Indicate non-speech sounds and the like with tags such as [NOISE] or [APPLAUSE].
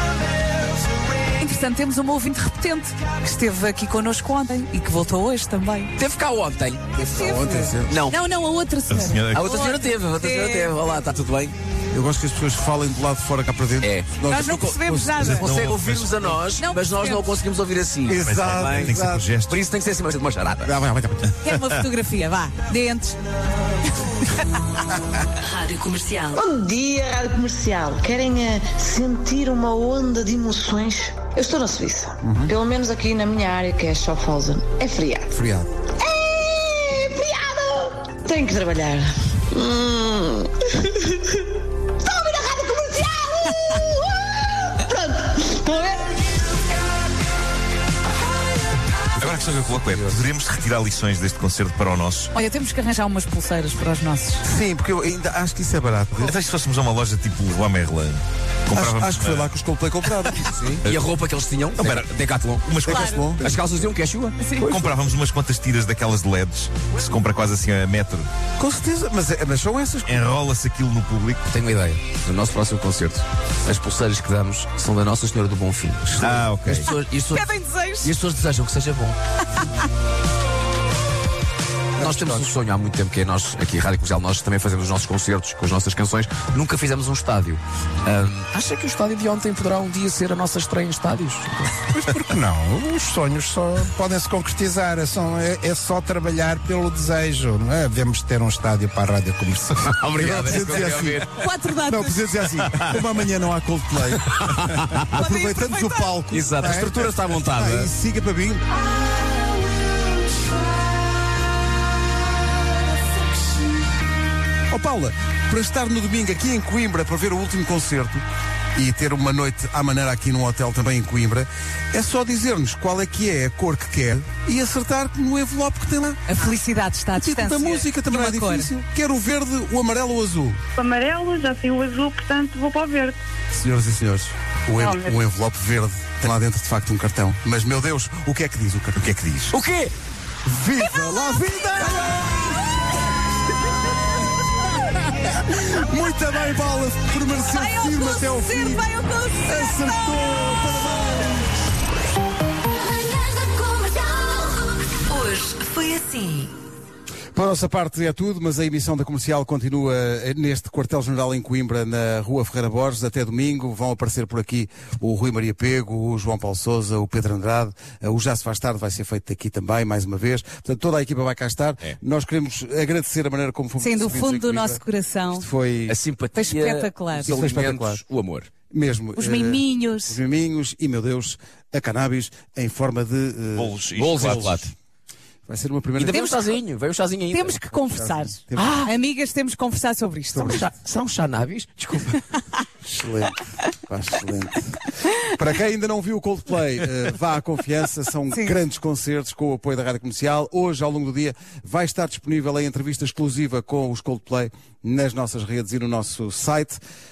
Entretanto, temos uma ouvinte repetente que esteve aqui connosco ontem e que voltou hoje também. Teve cá ontem. Ontem, sim. Não. Não, não, a outra senhora. senhora- A outra senhora teve, a outra senhora teve. Olá, está tudo bem? Eu gosto que as pessoas falem de lado de fora cá para dentro. É. Nós não percebemos nada. Consegue ouvir-nos a nós, Não mas nós não o percebemos. conseguimos ouvir assim. Mas é, Exato, tem que ser por exato. gestos. Por isso tem que ser assim mais uma charada. Ah, vai, vai, vai. Quer uma fotografia, vá. Dentes. Rádio Comercial. Bom dia, Rádio Comercial. Querem eh, sentir uma onda de emoções? Eu estou na Suíça. Pelo menos aqui na minha área, que é Schaffhausen. É feriado. Friado. É feriado! Tenho que trabalhar. Hum. Estou a ouvir a Rádio Comercial! Uh! Pronto. Estão a ver? Agora a questão que eu coloco é: poderíamos retirar lições deste concerto para o nosso? Olha, temos que arranjar umas pulseiras para os nossos. Sim, porque eu ainda acho que isso é barato. Até se fôssemos a uma loja tipo Rua Merlin, Acho, comprávamos acho que foi uma- lá que os Coldplay compraram. [LAUGHS] Sim. E a roupa que eles tinham? Não, pera, Decathlon. umas quantas- Bom. As calças diziam que é chuva. Comprávamos umas quantas tiras daquelas de LEDs que se compra quase assim a metro. Com certeza, mas, é- mas são essas. Enrola-se aquilo no público. Tenho uma ideia. No nosso próximo concerto, as pulseiras que damos são da Nossa Senhora do Bom Fim. Ah, ok. As pessoas, e as pessoas, Pedem desejos. e as pessoas desejam que seja [LAUGHS] bom. Nós temos um sonho há muito tempo que é nós, aqui a Rádio Comercial, nós também fazemos os nossos concertos com as nossas canções. Nunca fizemos um estádio. Ahm, acha que o estádio de ontem poderá um dia ser a nossa estreia em estádios? Mas por que É, não? Os sonhos só podem se concretizar, é só, é, é só trabalhar pelo desejo, não é? Devemos ter um estádio para a rádio [LAUGHS] comercial. [LAUGHS] Obrigado. Podia dizer assim, Quatro não, datas. podia dizer assim, como amanhã não há Coldplay, aproveitamos o palco. Exato, a estrutura está montada. Ah, e siga para mim. Ó Oh, Paula, para estar no domingo aqui em Coimbra para ver o último concerto e ter uma noite à maneira aqui num hotel também em Coimbra, é só dizer-nos qual é que é a cor que quer e acertar no envelope que tem lá. A felicidade está à Tipo distância. da música também E não é uma cor. difícil. Quer o verde, o amarelo ou o azul. o amarelo, já tem o azul, portanto vou para o verde. Senhoras e senhores, o, en- Oh, meu o envelope verde tem lá dentro de facto um cartão. Mas meu Deus, o que é que diz o cartão? O que é que diz? O quê? Viva la vida! Muito bem, Paula, permaneceu Vai ao firme até ao concerto, fim. vai ao concerto. Acertou! Parabéns! Hoje foi assim. Para a nossa parte é tudo, mas a emissão da comercial continua eh, neste quartel-general em Coimbra, na Rua Ferreira Borges, até domingo. Vão aparecer por aqui o Rui Maria Pego, o João Paulo Souza, o Pedro Andrade. Eh, O Já Se Faz Tarde vai ser feito aqui também, mais uma vez. Portanto, toda a equipa vai cá estar. Nós queremos agradecer a maneira como fomos Sim, do recebidos em fundo do Coimbra. nosso coração. Isto foi A simpatia, Foi espetacular. os Isso foi espetacular. alimentos, o amor. mesmo. Os eh, Os miminhos. miminhos e, meu Deus, a cannabis em forma de... eh, Bolos e Bolos e chocolates. chocolate. Vai ser uma primeira... Ainda veio um chazinho, veio um chazinho ainda. Temos que conversar. Ah, amigas, temos que conversar sobre isto. São chá- São chanabis? Desculpa. Excelente. Pá, excelente. Para quem ainda não viu o Coldplay, eh, vá à confiança, são grandes concertos com o apoio da Rádio Comercial. Hoje, ao longo do dia, vai estar disponível a entrevista exclusiva com os Coldplay nas nossas redes e no nosso site.